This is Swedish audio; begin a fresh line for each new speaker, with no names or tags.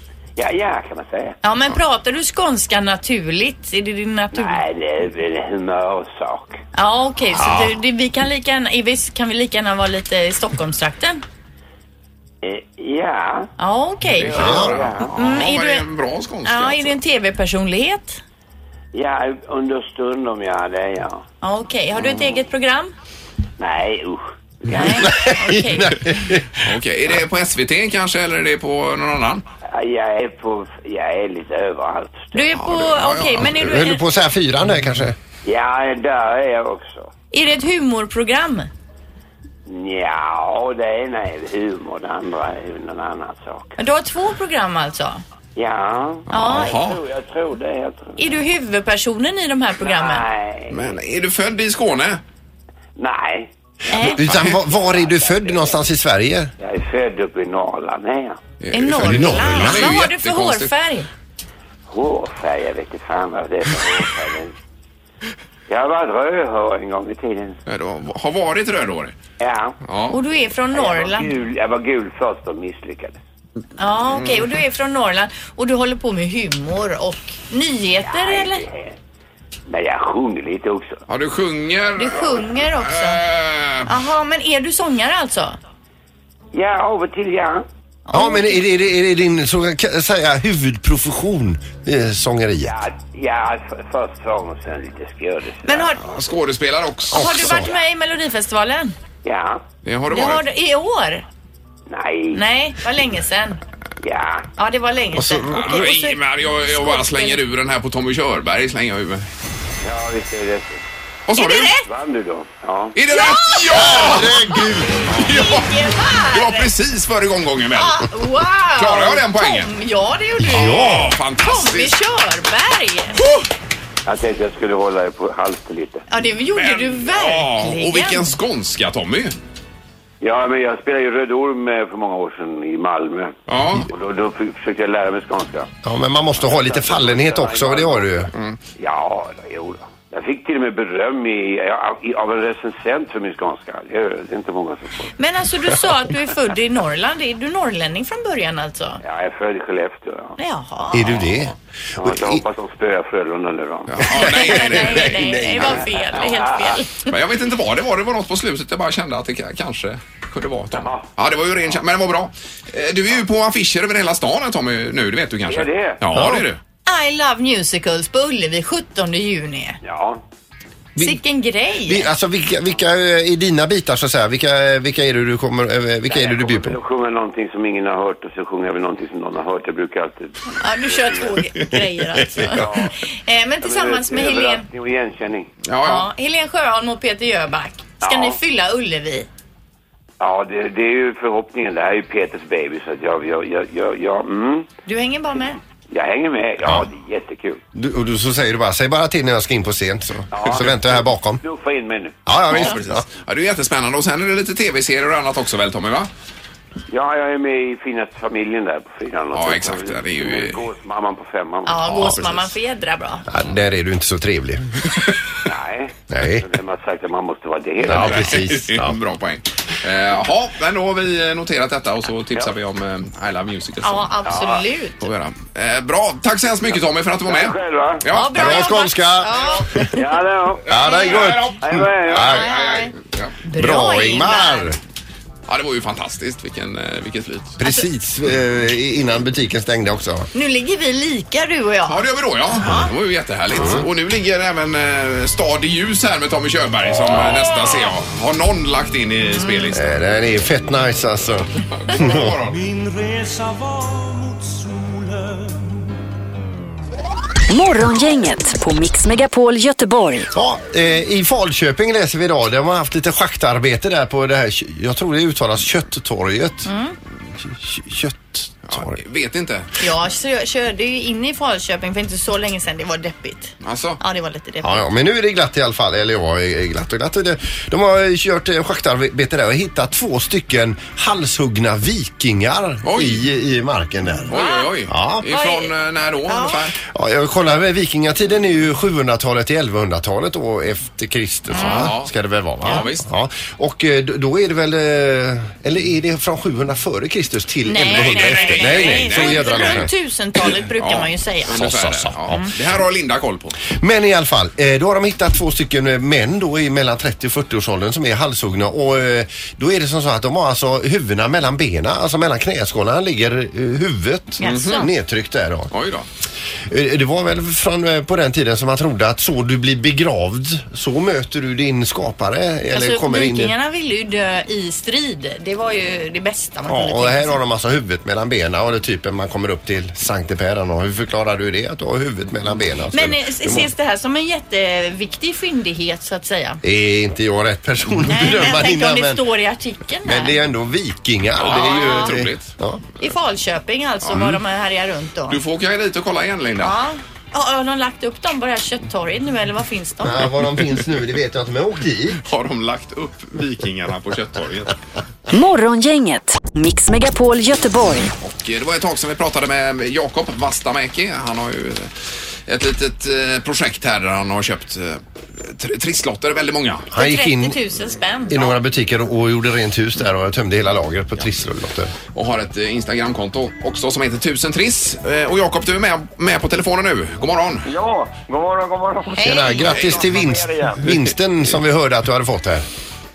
ja, ja kan man säga.
Ja, men pratar du skånska naturligt? Är det din natur?
Nej, det är väl en humörsak.
Ja, okej.
Ja.
Så det, det, vi kan lika gärna, är vi, kan vi lika gärna vara lite i Stockholmstrakten?
Eh, Ja.
Ja, okej. Mm, är du en
bra
skånska,
Ja, är det en TV-personlighet?
Ja, under stundom ja, det är jag.
Ja, okej. Har du ett eget program?
Mm. Nej, usch.
Okej.
Okej, är det på SVT kanske eller är det på någon annan?
Ja, Jag är på, jag är lite överallt.
Du är på... okej, men är
Höll
du...
du på att säga fyran där kanske?
Ja, där är jag också.
Är det ett humorprogram?
Ja, det ena är humor, det andra är ju någon annan sak.
Du har två program alltså?
Ja,
Ja.
jag, tror, jag tror det. Jag tror.
Är du huvudpersonen i de här programmen?
Nej.
Men är du född i Skåne?
Nej.
Utan var, var är du född någonstans i Sverige?
Jag är född uppe i Norrland, är jag.
I Norrland? Vad har du för hårfärg?
Hårfärg, jag vet inte fan vad det är för hårfärg. Jag var rödhårig en gång i tiden.
Du har varit rödhårig?
Ja.
Och du är från
Jag var
Norrland?
gul, jag var gul först och misslyckades.
Ja, okej. Och du är från Norrland och du håller på med humor och nyheter eller?
Men jag sjunger lite också.
Ja, du sjunger?
Du sjunger också? Jaha, men är du sångare alltså?
Mm. Ja, av och till ja.
Ja, men är det, är det, är det din så kan jag säga, huvudprofession, eh, sångeriet?
Ja, ja f- först sång och sen lite skådis.
Men har,
Skådespelare också.
har du varit med i Melodifestivalen?
Ja.
Det har du
Det har du,
varit.
I år?
Nej.
Nej, var länge sedan.
Ja.
Ja, det var länge
Och så,
sedan. Okej, och
Nej,
så-
men jag, jag bara slänger ur den här på Tommy Körberg. Slänger jag ur.
Ja, visst är det.
Vad sa Är det du? rätt?
Vann du då? Ja.
Är det rätt? Ja! Herregud! Ja! Det var precis före gånggången väl?
Ah, wow!
Klarar jag den poängen?
Tom, ja, det gjorde du.
Ja,
Tommy
fantastiskt!
Körberg!
Jag tänkte jag skulle hålla er på halsen lite.
Ja, det gjorde du
Ja,
verkligen.
och vilken skånska Tommy!
Ja, men jag spelade ju Röd Orm eh, för många år sedan i Malmö.
Ja.
Och då, då f- försökte jag lära mig skånska.
Ja, men man måste ha lite fallenhet också och det har du ju.
Mm.
Ja, då, jo då. Jag fick till och med beröm i, ja, i, av en recensent för min skånska. Det är, det är inte många som får.
Men alltså, du sa att du är född i Norrland. Är du norrlänning från början alltså?
Ja, jag är född i Skellefteå. Ja.
Jaha.
Är du det?
Ja, jag hoppas de spöar Frölunda nu då.
nej,
nej, nej, det var fel. Det är helt fel.
Men jag vet inte vad det var. Det var något på slutet. Jag bara kände att det ka- kanske kunde vara Tommy. Ja, det var ju ren kä- Men det var bra. Eh, Du är ju på affischer över hela stan här, Tommy nu. Det vet du kanske?
Är jag det?
Ja, det är du.
I Love Musicals på Ullevi 17 juni.
Ja.
Vilken grej!
Vi, alltså vilka, vilka eh, är dina bitar så att säga? Vilka, vilka är det du kommer, eh, vilka är det du bjuder
Då
på?
sjunger jag någonting som ingen har hört och så sjunger jag väl någonting som någon har hört. Jag brukar alltid...
Ja, du kör två ge- grejer alltså. Eh, Men tillsammans med Helene
Överraskning och igenkänning.
ja, Helen Sjöholm och Peter Jöback ska
Ja.
ni fylla Ullevi.
Ja, det, det är ju förhoppningen. Det här är ju Peters baby så att jag, jag, jag, jag, jag, mm,
Du hänger bara med.
jag hänger med. Ja, det är jättekul.
Du, och du, så säger du bara, säg bara till när jag ska in på scen så,
Ja.
så väntar jag här bakom.
Knuffa in mig nu.
Ja, ja,
Ja,
visst.
precis. Ja, det är jättespännande. Och sen är det lite tv-serier och annat också väl Tommy, va?
Ja, jag är med i finaste familjen där på fyran.
Ja, exakt. Det är ju-
Gåsmamman på femman.
Ja, gåsmamman för jädra bra.
Ja, där är du inte så trevlig.
Nej.
Nej.
Vem har sagt att man måste vara det hela
Ja,
tiden?
precis. Ja.
Bra poäng. Eh, Jaha, men då har vi eh, noterat detta och så tipsar vi om eh, I Love Music.
Ja, absolut.
Får vi göra. Eh, Bra, tack så hemskt mycket Tommy för att du var med.
Tack själva.
Ja, bra
Bra
jobbat.
skånska!
Ja,
Ja, det är
Ja, det är gott.
Hej, hej, hej.
Ja, Bra Ingmar!
Ja, det var ju fantastiskt. Vilken, eh, vilket flyt.
Precis eh, innan butiken stängde också.
Nu ligger vi lika du och jag.
Ja, det gör vi då ja. Det var ju jättehärligt. Och nu ligger även eh, Stad i ljus här med Tommy Körberg som eh, nästa CA. Har någon lagt in i spellistan?
Eh, Den är fett nice alltså.
God morgon.
Min resa var mot solen
Morgongänget på Mix Megapol Göteborg.
Ja, eh, I Falköping läser vi idag, de har haft lite schaktarbete där på det här, jag tror det uttalas Kötttorget. Kö- Kött, något? Ja,
vet inte.
Jag kö- körde ju in i Falköping för inte så länge sedan. Det var deppigt.
Alltså?
Ja, det var lite deppigt.
Ja, ja, men nu är det glatt i alla fall. Eller ja, eh, glatt och glatt. Det- De har kört eh, schaktarbete där och hittat två stycken halshuggna vikingar i, i marken där.
Oj, oj, oj.
Ja.
Ifrån eh, när då ungefär?
Ja, jag kollar, eh, vikingatiden är ju 700-talet till 1100-talet då efter Kristus va?
Ja.
Ska det väl vara? Va?
Ja, visst.
Och eh, d- då är det väl, eh, eller är det från 700 före Kristus till
Nej,
1100 efter? Nej, nej, så jädra långt.
Runt tusentalet brukar man ju säga.
Så, så, så. Mm.
Ja. Det här har Linda koll på.
Men i alla fall, eh, då har de hittat två stycken eh, män då i mellan 30 och 40 årsåldern som är halshuggna och eh, då är det som så att de har alltså huvudena mellan benen, alltså mellan knäskålarna ligger eh, huvudet Mhm.
Jaså?
nedtryckt där då.
Oj då.
Eh, Det var väl från, eh, på den tiden som man trodde att så du blir begravd så möter du din skapare eller
Alltså,
kommer in. i-
vikingarna ville ju dö i strid. Det var ju det bästa man
Ja,
kunde
och
tänka
här
sig.
har de alltså huvudet mellan benen och det är typen man kommer upp till Sankte Peran och hur förklarar du det att du har huvudet mellan benen? Så
Men
du-
eh,
du må-
ses det här som en jätteviktig fyndighet så att säga?
är inte jag rätt person att
Nej, men jag
bedöma
tänkte
dina
om det
men,
står i artikeln här.
men det är ändå vikingar.
Ja,
det är ju
otroligt.
Ja.
I Falköping alltså,
Mm.
var de härjar runt då.
Du får åka dit och kolla igen Linda.
Ja. Ja, har de lagt upp dem på det här kötttorget nu eller var finns de?
Ja, var de finns nu det vet jag inte men åk dit.
Har de lagt upp vikingarna på Köttorget?
Morgongänget, Mix Megapol Göteborg.
Och Det var ett tag sedan vi pratade med Jakob Vastamäki. Han har ju ett litet eh, projekt här där han har köpt eh, tr- trisslotter, väldigt många.
Han gick in
30 000 spänn.
i några butiker och, och gjorde rent hus där och tömde hela lagret på trisslotter.
Och har ett eh, Instagramkonto också som heter 1000 Triss. Eh, Och Jakob, du är med, med på telefonen nu. God morgon!
Ja, god morgon, god morgon.
Tjena, grattis till vinst, vinsten som vi hörde att du hade fått här.